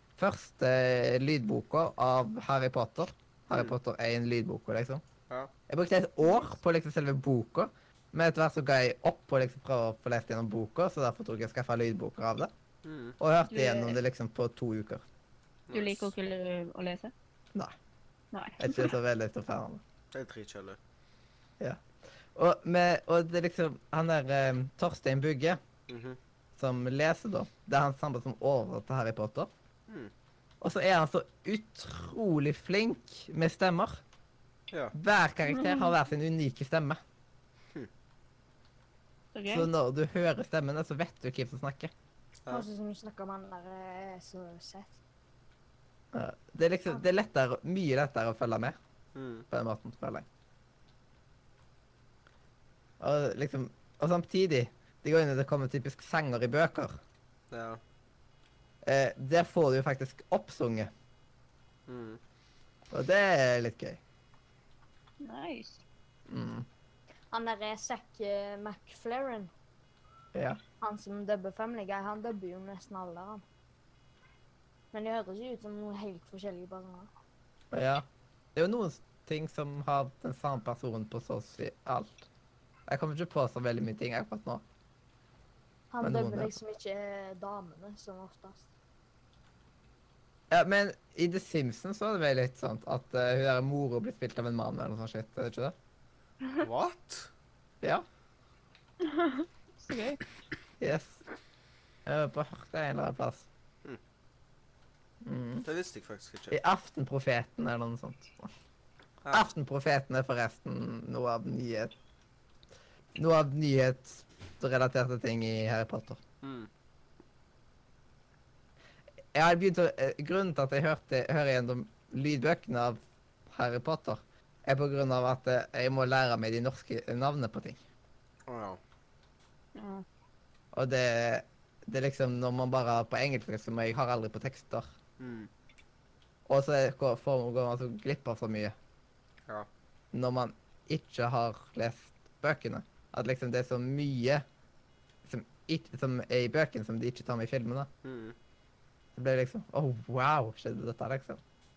første lydboka av Harry Potter. Harry Potter 1-lydboka, liksom. Ja. Jeg brukte et år på liksom selve boka, men etter hvert så ga jeg opp og liksom prøve å få lest gjennom boka, så derfor tror jeg jeg skaffa lydboker av det. Mm. Og Du- hørte gjennom det liksom på to uker. Du liker ikke l- å lese? Nei. Nei. Jeg er ikke så veldig stor fan av det. Det er dritkjedelig. Og, med, og det er liksom Han der eh, Torstein Bugge, Mhm. som leser, da, det er han samme som oversatte Harry Potter. Mm. Og så er han så utrolig flink med stemmer. Ja. Hver karakter har hver sin unike stemme. Ok. Så når du hører stemmene, så vet du hvem som snakker. Ja. Kanskje som du snakker om han der eh, så sett. Ja, Det er liksom, det er lettere, mye lettere å følge med Mm. på den måten, føler jeg. Og liksom, og samtidig Det går inn i det kommer typisk sanger i bøker. Ja. Eh, der får du jo faktisk oppsunget. Mm. Og det er litt gøy. Nice. Mm. Han derre Zack eh, McFlaren, Ja. han som dubber Family Guy, han dubber jo nesten alle, han. Men de høres jo ut som noen helt forskjellige personer. ja. Det er jo noen ting som har den samme personen på så å si alt. Jeg kommer ikke på så veldig mye ting akkurat nå. Han Men noen dubber er- liksom ikke eh, damene, som oftest. Ja, men i The Simpsons var det vel litt sånn at eh, hun der mora ble spilt av en mann eller noe sånt shit, er det ikke det? What? Ja. Så gøy. Yes. Jeg har bare hørt det en eller annen plass. Mm. Mm. Det visste jeg faktisk ikke. I Aftenprofeten eller noe sånt. Ja. Aftenprofeten er forresten noe av nyhet... Noe av nyhetsrelaterte ting i Harry Potter. Mm. Jeg hadde begynt å... eh, Grunnen til at jeg hørte, hører gjennom lydbøkene av Harry Potter, er på grunn av at eh, jeg må lære meg de norske navnene på ting. Å ja. Ja. Og det, det er liksom når man bare har på engelsk, liksom, og jeg har aldri på tekster. Mm. Og så er- går får- går man altså glipp av så mye. Ja. Når man ikke har lest bøkene. At liksom det er så mye som, ikke, som er i bøkene, som de ikke tar med i filmene. Mm. Det ble liksom Oh, wow, skjedde dette, liksom?